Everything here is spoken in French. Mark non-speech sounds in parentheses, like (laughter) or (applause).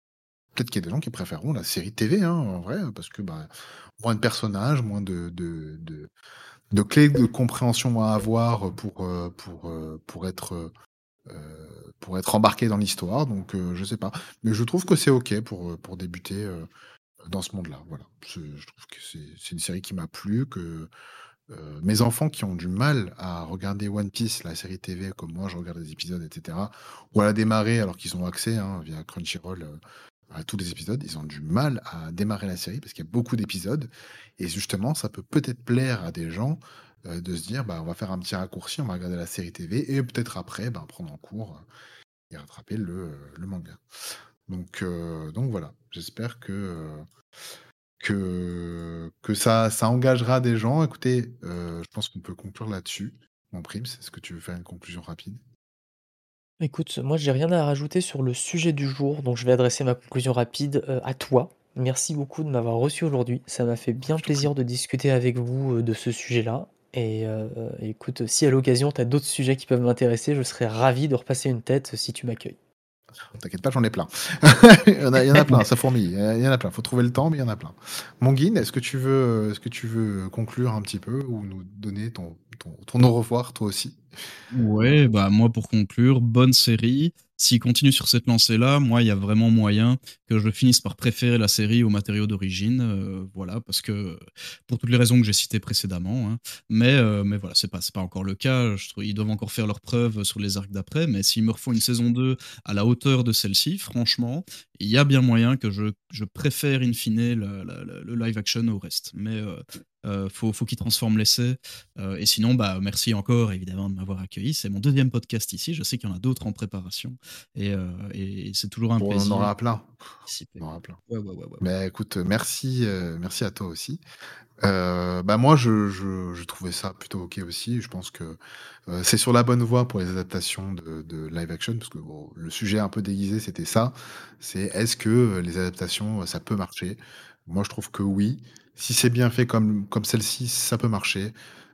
peut-être qu'il y a des gens qui préféreront la série TV, hein, en vrai, parce que, bah, moins de personnages, moins de de de de clés de compréhension à avoir pour, heu, pour, heu, pour être, heu, pour être embarqué dans l'histoire donc heu, je sais pas. Mais je trouve que c'est OK pour, pour débuter, dans ce monde-là, voilà. Je trouve que c'est une série qui m'a plu, que, mes enfants qui ont du mal à regarder One Piece, la série TV, comme moi je regarde les épisodes et cetera, ou à la démarrer alors qu'ils ont accès, hein, via Crunchyroll, tous les épisodes, ils ont du mal à démarrer la série parce qu'il y a beaucoup d'épisodes et justement, ça peut peut-être plaire à des gens, heu, de se dire: «Bah, on va faire un petit raccourci, on va regarder la série TV et peut-être après, ben, prendre en cours, heu, et rattraper le, le manga». Donc donc voilà, j'espère que, que que ça engagera des gens. Écoutez, je pense qu'on peut conclure là-dessus. Mon Prims, est-ce que tu veux faire une conclusion rapide? Écoute, moi j'ai rien à rajouter sur le sujet du jour, donc je vais adresser ma conclusion rapide, heu, à toi. Merci beaucoup de m'avoir reçu aujourd'hui. Ça m'a fait bien Je t'en prie. plaisir de discuter avec vous, heu, de ce sujet-là et heu, écoute, si à l'occasion tu as d'autres sujets qui peuvent m'intéresser, je serais ravi de repasser une tête, si tu m'accueilles. T'inquiète pas, j'en ai plein. (laughs) Il y en a il y en a plein, ça fourmille, il y en a plein. Faut trouver le temps, mais il y en a plein. Monguine, est-ce que tu veux, est-ce que tu veux conclure un petit peu ou nous donner ton ton au revoir, toi aussi? Ouais, bah, moi pour conclure, bonne série. S'il continue sur cette lancée-là, moi, il y a vraiment moyen que je finisse par préférer la série aux matériaux d'origine, heu, voilà, parce que pour toutes les raisons que j'ai citées précédemment, hein. Mais heu, mais voilà, c'est pas pas encore le cas. Ils doivent encore faire leurs preuves sur les arcs d'après, mais s'ils me refont une saison 2 à la hauteur de celle-ci, franchement, il y a bien moyen que je je préfère in fine le live action au reste. Mais heu, Euh, faut, faut qu'il transforme l'essai. Euh, et sinon, bah, merci encore évidemment de m'avoir accueilli. C'est mon deuxième podcast ici. Je sais qu'il y en a d'autres en préparation. Et, euh, et c'est toujours un Bon, on plaisir. en aura plein. On en aura plein. Ouais, ouais, ouais, ouais. Mais écoute, merci, euh, merci à toi aussi. Bah moi, je, je, je trouvais ça plutôt ok aussi. Je pense que c'est sur la bonne voie pour les adaptations de, de live action, parce que bon, le sujet un peu déguisé, c'était ça. C'est est-ce que les adaptations, ça peut marcher? Moi, je trouve que oui. Si c'est bien fait comme, comme celle-ci, ça peut marcher.